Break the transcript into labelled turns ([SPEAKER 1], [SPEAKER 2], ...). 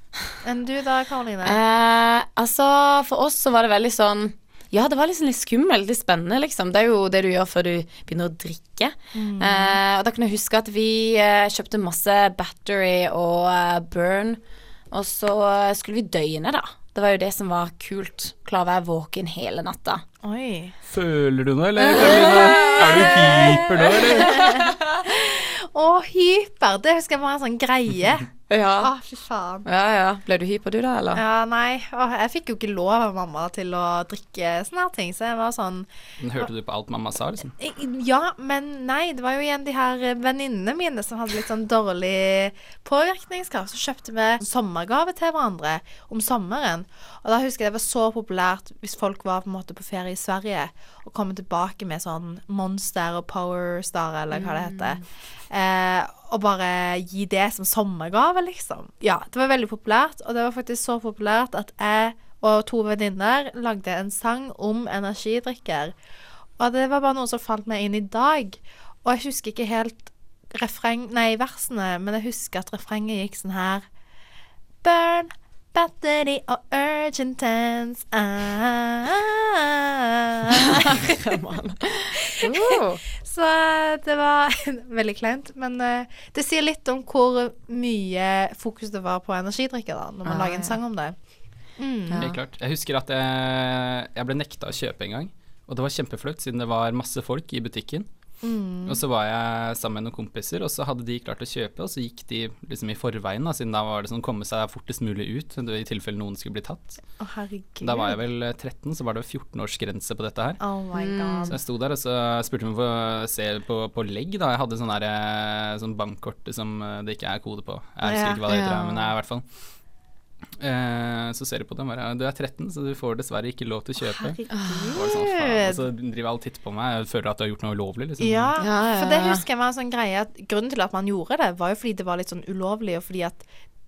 [SPEAKER 1] Enn du da, Karoline?
[SPEAKER 2] Eh, altså, for oss så var det veldig sånn Ja, det var liksom litt skummelt, litt spennende, liksom. Det er jo det du gjør før du begynner å drikke.
[SPEAKER 1] Mm.
[SPEAKER 2] Eh, og da kan jeg huske at vi eh, kjøpte masse battery og eh, burn, og så eh, skulle vi døgne, da. Det var jo det som var kult. Klare å være våken hele natta.
[SPEAKER 1] Oi.
[SPEAKER 3] Føler du noe, eller? Er du hyper nå, eller?
[SPEAKER 1] Å, hyper. Det husker jeg var en sånn greie.
[SPEAKER 2] Ja.
[SPEAKER 1] Å, fy faen.
[SPEAKER 2] Ja, ja. Ble du hyper du, da, eller?
[SPEAKER 1] Ja, nei. Åh, jeg fikk jo ikke lov av mamma til å drikke sånne her ting, så jeg var sånn
[SPEAKER 3] Men Hørte du på alt mamma sa, liksom?
[SPEAKER 1] Ja, men nei, det var jo igjen de her venninnene mine som hadde litt sånn dårlig påvirkningskraft. Så kjøpte vi sommergave til hverandre om sommeren. Og da husker jeg det var så populært hvis folk var på en måte på ferie i Sverige og kom tilbake med sånn Monster og Power Star, eller hva det heter. Eh, og bare gi det som sommergave, liksom. Ja, det var veldig populært, og det var faktisk så populært at jeg og to venninner lagde en sang om energidrikker. Og det var bare noe som falt meg inn i dag. Og jeg husker ikke helt refreng, nei, versene, men jeg husker at refrenget gikk sånn her Burn, battery og urgent tense ah. Så eh, det var veldig kleint. Men uh, det sier litt om hvor mye fokus det var på energidrikker da, når man
[SPEAKER 2] Ah,
[SPEAKER 1] lager en
[SPEAKER 2] ja.
[SPEAKER 1] sang om det. Mm.
[SPEAKER 2] Ja.
[SPEAKER 3] Helt klart. Jeg husker at jeg, jeg ble nekta å kjøpe en gang. Og det var kjempeflaut, siden det var masse folk i butikken.
[SPEAKER 1] Mm.
[SPEAKER 3] Og så var jeg sammen med noen kompiser, og så hadde de klart å kjøpe, og så gikk de liksom i forveien, da, siden da var det sånn komme seg fortest mulig ut, i tilfelle noen skulle bli tatt.
[SPEAKER 1] Oh.
[SPEAKER 3] Da var jeg vel eh, 13, så var det 14-årsgrense på dette her.
[SPEAKER 1] Oh my
[SPEAKER 2] Mm.
[SPEAKER 1] god.
[SPEAKER 3] Så jeg sto der og så spurte hun om å få se på, på legg. da Jeg hadde sånn, der, eh, sånn bankkort som eh, det ikke er kode på. Jeg husker
[SPEAKER 1] Ja.
[SPEAKER 3] ikke hva det heter,
[SPEAKER 2] Ja.
[SPEAKER 3] men jeg, i hvert fall. Eh, så ser de på dem bare Du er 13, så du får dessverre ikke lov til å kjøpe. Så sånn, faen, så driver alle og titter på meg. og føler at du har gjort noe ulovlig. Liksom.
[SPEAKER 1] Ja,
[SPEAKER 2] Ja, ja,
[SPEAKER 1] for det husker jeg var en sånn greie at grunnen til at man gjorde det, var jo fordi det var litt sånn ulovlig, og fordi at